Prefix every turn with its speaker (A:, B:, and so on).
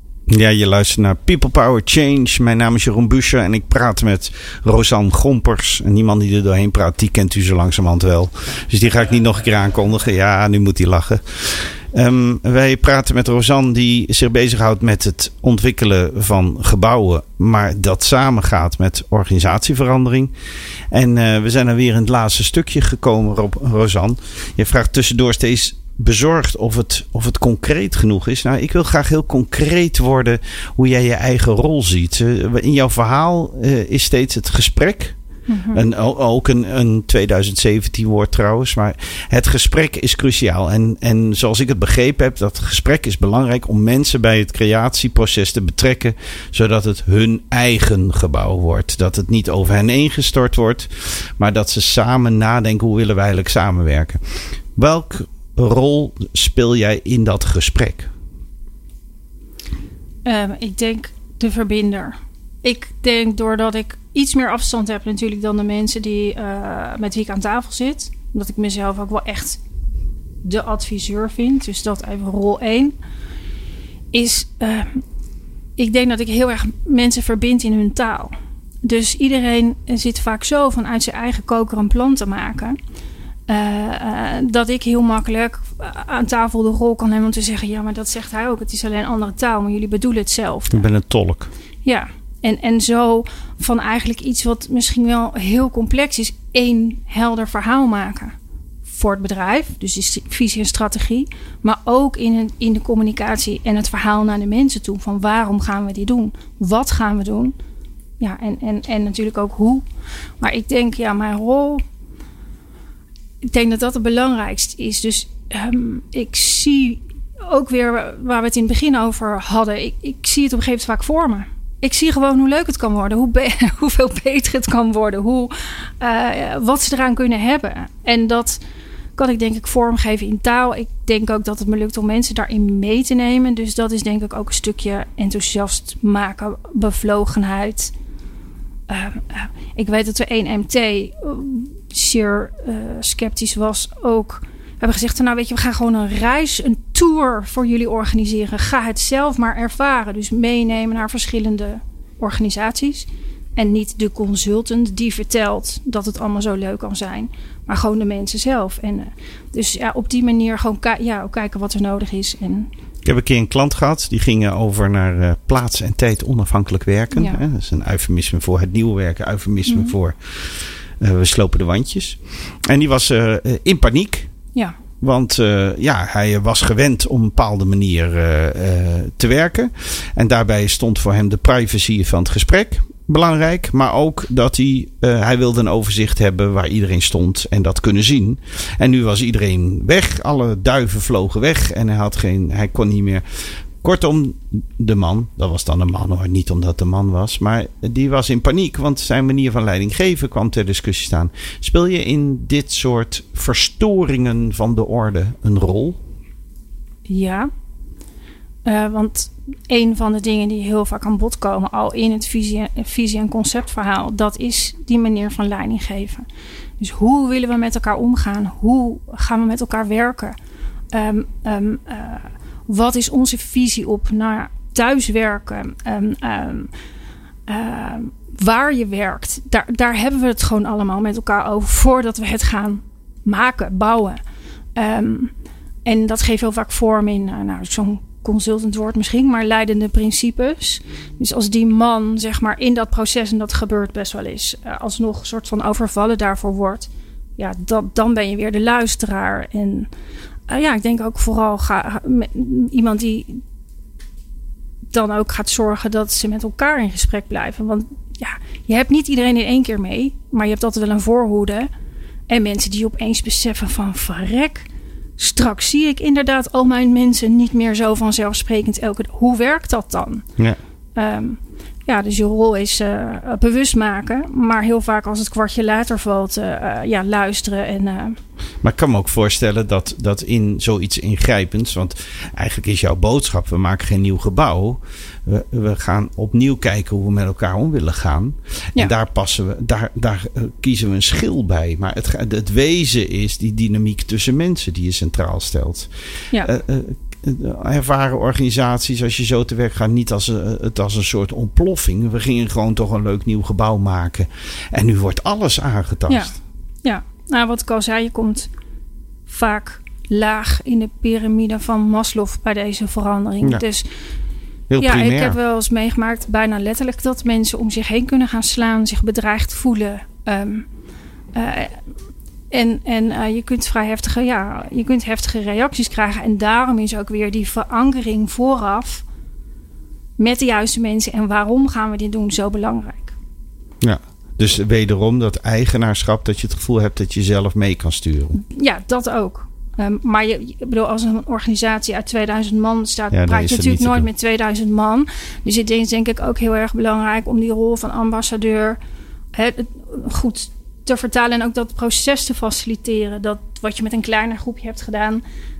A: Ja, je luistert naar People Power Change. Mijn naam is Jeroen Buscher en ik praat met Rosanne Gompers. En niemand die er doorheen praat, die kent u zo langzamerhand wel. Dus die ga ik niet nog een keer aankondigen. Ja, nu moet hij lachen. Um, wij praten met Rosanne die zich bezighoudt met het ontwikkelen van gebouwen. Maar dat samengaat met organisatieverandering. En uh, we zijn er weer in het laatste stukje gekomen, Rob, Rosanne. Je vraagt tussendoor steeds bezorgd of het, of het concreet genoeg is. Nou, ik wil graag heel concreet worden hoe jij je eigen rol ziet. In jouw verhaal uh, is steeds het gesprek. Mm-hmm. En ook een, een 2017 woord trouwens. Maar het gesprek is cruciaal. En, en zoals ik het begrepen heb, dat gesprek is belangrijk om mensen bij het creatieproces te betrekken. Zodat het hun eigen gebouw wordt. Dat het niet over hen heen gestort wordt. Maar dat ze samen nadenken hoe willen wij eigenlijk samenwerken. Welk rol speel jij in dat gesprek?
B: Um, ik denk de verbinder. Ik denk doordat ik iets meer afstand heb natuurlijk dan de mensen die, uh, met wie ik aan tafel zit. Omdat ik mezelf ook wel echt de adviseur vind. Dus dat even rol 1. Is, uh, ik denk dat ik heel erg mensen verbind in hun taal. Dus iedereen zit vaak zo vanuit zijn eigen koker een plan te maken. Uh, uh, dat ik heel makkelijk aan tafel de rol kan hebben om te zeggen: ja, maar dat zegt hij ook. Het is alleen een andere taal, maar jullie bedoelen hetzelfde.
A: Ik ben een tolk.
B: Ja, en, en zo van eigenlijk iets wat misschien wel heel complex is, één helder verhaal maken voor het bedrijf. Dus is visie en strategie. Maar ook in, een, in de communicatie en het verhaal naar de mensen toe. Van waarom gaan we dit doen? Wat gaan we doen? Ja, en, en, en natuurlijk ook hoe. Maar ik denk, ja, mijn rol ik denk dat dat het belangrijkste is. Dus um, ik zie ook weer waar we het in het begin over hadden. Ik, ik zie het op een gegeven moment vaak voor me. Ik zie gewoon hoe leuk het kan worden, hoe hoeveel beter het kan worden, hoe, uh, wat ze eraan kunnen hebben. En dat kan ik denk ik vormgeven in taal. Ik denk ook dat het me lukt om mensen daarin mee te nemen. Dus dat is denk ik ook een stukje enthousiast maken, bevlogenheid. Uh, uh, ik weet dat er één MT zeer uh, sceptisch was ook. We hebben gezegd, nou weet je, we gaan gewoon een reis, een tour voor jullie organiseren. Ga het zelf maar ervaren. Dus meenemen naar verschillende organisaties. En niet de consultant die vertelt dat het allemaal zo leuk kan zijn. Maar gewoon de mensen zelf. En uh, dus ja, op die manier gewoon ja, kijken wat er nodig is. En
A: ik heb een keer een klant gehad. Die ging over naar uh, plaats en tijd onafhankelijk werken.
B: Ja.
A: Hè? Dat is een eufemisme voor het nieuwe werken. Eufemisme mm -hmm. voor we slopen de wandjes. En die was uh, in paniek.
B: Ja.
A: Want uh, ja, hij was gewend op een bepaalde manier te werken. En daarbij stond voor hem de privacy van het gesprek belangrijk. Maar ook dat hij, hij wilde een overzicht hebben waar iedereen stond en dat kunnen zien. En nu was iedereen weg. Alle duiven vlogen weg. En hij, had geen, hij kon niet meer. Kortom, de man, dat was dan een man hoor, niet omdat een man was, maar die was in paniek, want zijn manier van leiding geven kwam ter discussie staan. Speel je in dit soort verstoringen van de orde een rol?
B: Ja, uh, want een van de dingen die heel vaak aan bod komen, al in het visie, visie- en conceptverhaal, dat is die manier van leiding geven. Dus hoe willen we met elkaar omgaan? Hoe gaan we met elkaar werken? Um, wat is onze visie op naar thuiswerken? Um, waar je werkt. Daar, daar hebben we het gewoon allemaal met elkaar over voordat we het gaan maken, bouwen. En dat geeft heel vaak vorm in uh, nou, zo'n consultant woord misschien, maar leidende principes. Dus als die man, zeg maar, in dat proces, en dat gebeurt best wel eens, uh, alsnog een soort van overvallen daarvoor wordt, ja, dat, dan ben je weer de luisteraar. En uh, ja, ik denk ook vooral ga, iemand die dan ook gaat zorgen dat ze met elkaar in gesprek blijven. Want ja, je hebt niet iedereen in één keer mee, maar je hebt altijd wel een voorhoede. En mensen die opeens beseffen van verrek straks zie ik inderdaad al mijn mensen niet meer zo vanzelfsprekend elke Hoe werkt dat dan?
A: Ja.
B: Um, ja, dus je rol is uh, bewust maken. Maar heel vaak als het kwartje later valt, uh, ja, luisteren. En.
A: Maar ik kan me ook voorstellen dat, dat in zoiets ingrijpends... want eigenlijk is jouw boodschap, we maken geen nieuw gebouw. We, we gaan opnieuw kijken hoe we met elkaar om willen gaan. Ja. En daar, passen we, daar, daar kiezen we een schil bij. Maar het, het wezen is die dynamiek tussen mensen die je centraal stelt.
B: Ja
A: ervaren organisaties, als je zo te werk gaat, niet als een, het als een soort ontploffing. We gingen gewoon toch een leuk nieuw gebouw maken. En nu wordt alles aangetast.
B: Ja, ja. nou wat ik al zei, je komt vaak laag in de piramide van Maslow bij deze verandering.
A: Ja.
B: Dus
A: Heel
B: ja,
A: primair.
B: ik heb wel eens meegemaakt, bijna letterlijk, dat mensen om zich heen kunnen gaan slaan, zich bedreigd voelen. Um, uh, en, en uh, je kunt vrij heftige, ja, je kunt heftige reacties krijgen. En daarom is ook weer die verankering vooraf met de juiste mensen en waarom gaan we dit doen zo belangrijk.
A: Ja, dus wederom dat eigenaarschap, dat je het gevoel hebt dat je zelf mee kan sturen.
B: Ja, dat ook. Um, maar je, ik bedoel, als een organisatie uit 2000 man staat,
A: Ja,
B: praat je natuurlijk nooit met 2000 man. Dus het is denk ik ook heel erg belangrijk om die rol van ambassadeur het goed te vertalen en ook dat proces te faciliteren. Dat wat je met een kleiner groepje hebt gedaan,